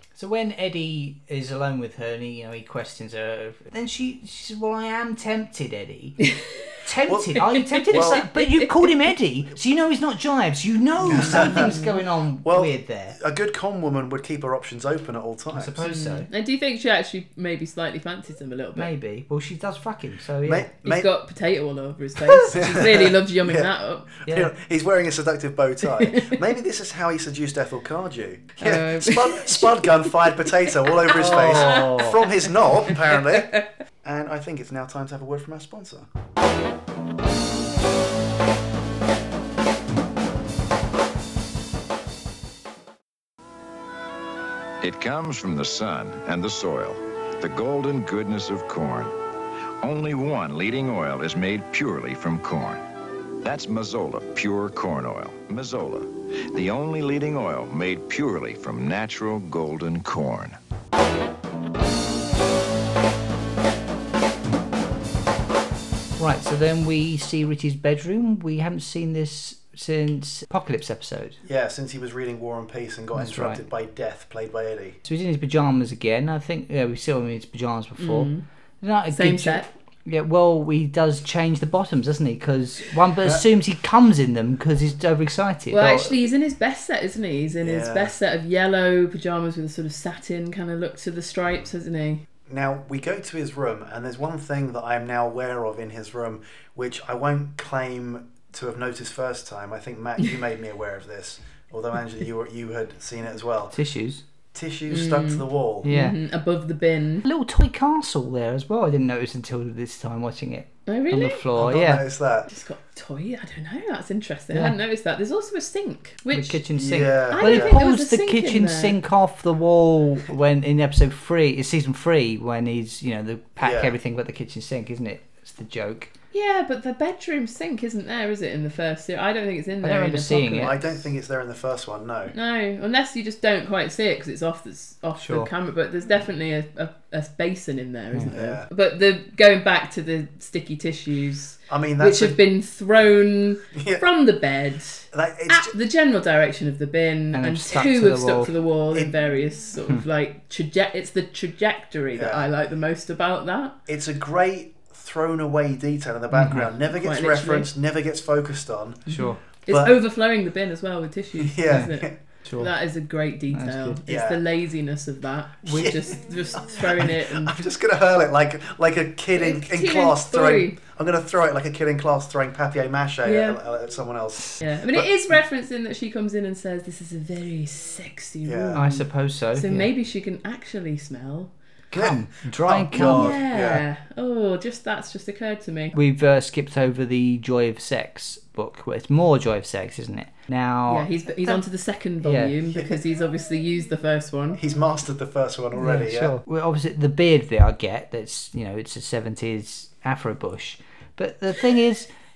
So when Eddie is alone with her and he, you know, he questions her, then she, she says, "Well, I am tempted, Eddie." Tempted? Are you tempted? It's Well- like, but you called him Eddie, so you know he's not Jives. You know something's going on Well, weird there. A good con woman would keep her options open at all times. I suppose so. And do you think she actually maybe slightly fancies him a little bit? Maybe. Well, she does fuck him, so yeah. Mate, He's mate, got potato all over his face. She clearly loves yumming that up. yeah. you know, he's wearing a seductive bow tie. Maybe this is how he seduced Ethel Cardew. Yeah, Um. spud, spud gun fired potato all over his Oh. face from his knob, apparently. And I think it's now time to have a word from our sponsor. It comes from the sun and the soil, the golden goodness of corn. Only one leading oil is made purely from corn. That's Mazola pure corn oil. Mazola, the only leading oil made purely from natural golden corn. Right, so then we see Richie's bedroom. We haven't seen this since Apocalypse episode. Yeah, since he was reading War and Peace and got That's interrupted by Death, played by Eddie. So he's in his pajamas again. I think yeah, we saw him in his pajamas before. Not a Mm. Same good- set. Yeah, well, he does change the bottoms, doesn't he? Because one Uh, but assumes he comes in them because he's overexcited. Well, Or- actually, he's in his best set, isn't he? He's in his Yeah. best set of yellow pajamas with a sort of satin kind of look to the stripes, isn't he? Now, we go to his room, and there's one thing that I'm now aware of in his room, which I won't claim to have noticed first time. I think, Matt, you made me aware of this. Although, Angela, you, were, you had seen it as well. tissues. Tissue stuck to the wall. Yeah, Mm, above the bin. a little toy castle there as well. I didn't notice until this time watching it Oh, on the really? floor. Not yeah, noticed that. It's got toy. I don't know. That's interesting. Yeah. I hadn't noticed that. There's also a sink, the which kitchen sink. Yeah. Well, I he don't think there was pulls a the sink in kitchen there. sink off the wall when in episode three, it's season three, when he's you know the pack Yeah. everything but the kitchen sink, isn't it? It's the joke. Yeah, but the bedroom sink isn't there, is it? In the first series, I don't think it's in don't there. remember in seeing Apocalypse. I don't think it's there in the first one, no. No, unless you just don't quite see it because it's off the s- off the Sure. camera. But there's definitely a, a, a basin in there, isn't Yeah. there? But the going back to the sticky tissues, I mean, that's. which have been thrown Yeah. from Ah. the bed that, it's at the general direction of the bin, And and, stuck two to have the stuck wall. Hmm. to the wall It- in various sort of like traje- It's the trajectory that Yeah. I like the most about that. it's a great thrown away detail in the background. Never gets Mm-hmm. Quite literally. referenced, never gets focused on. Sure. It's But- overflowing the bin as well with tissues, Yeah. isn't it? Sure. That is a great detail. good. It's Yeah. the laziness of that. We're just just throwing it and I'm just gonna hurl it like like a kid in, Like in teenage class throwing. boy. I'm gonna throw it like a kid in class throwing papier mâché Yeah. at, uh, at someone else. yeah. I mean, it is referencing that she comes in and says, "This is a very sexy Yeah. room." I suppose so. so yeah. maybe she can actually smell. come dry and Oh, come. God. yeah. yeah. Oh, just that's just occurred to me. We've uh, skipped over the Joy of Sex book. Well, it's more Joy of Sex, isn't it? Now, Yeah, he's he's onto the second Yeah. volume because he's obviously used the first one. He's mastered the first one already. Yeah, sure. Well, obviously the beard bit I get. That's you know it's a seventies afro bush. But the thing is,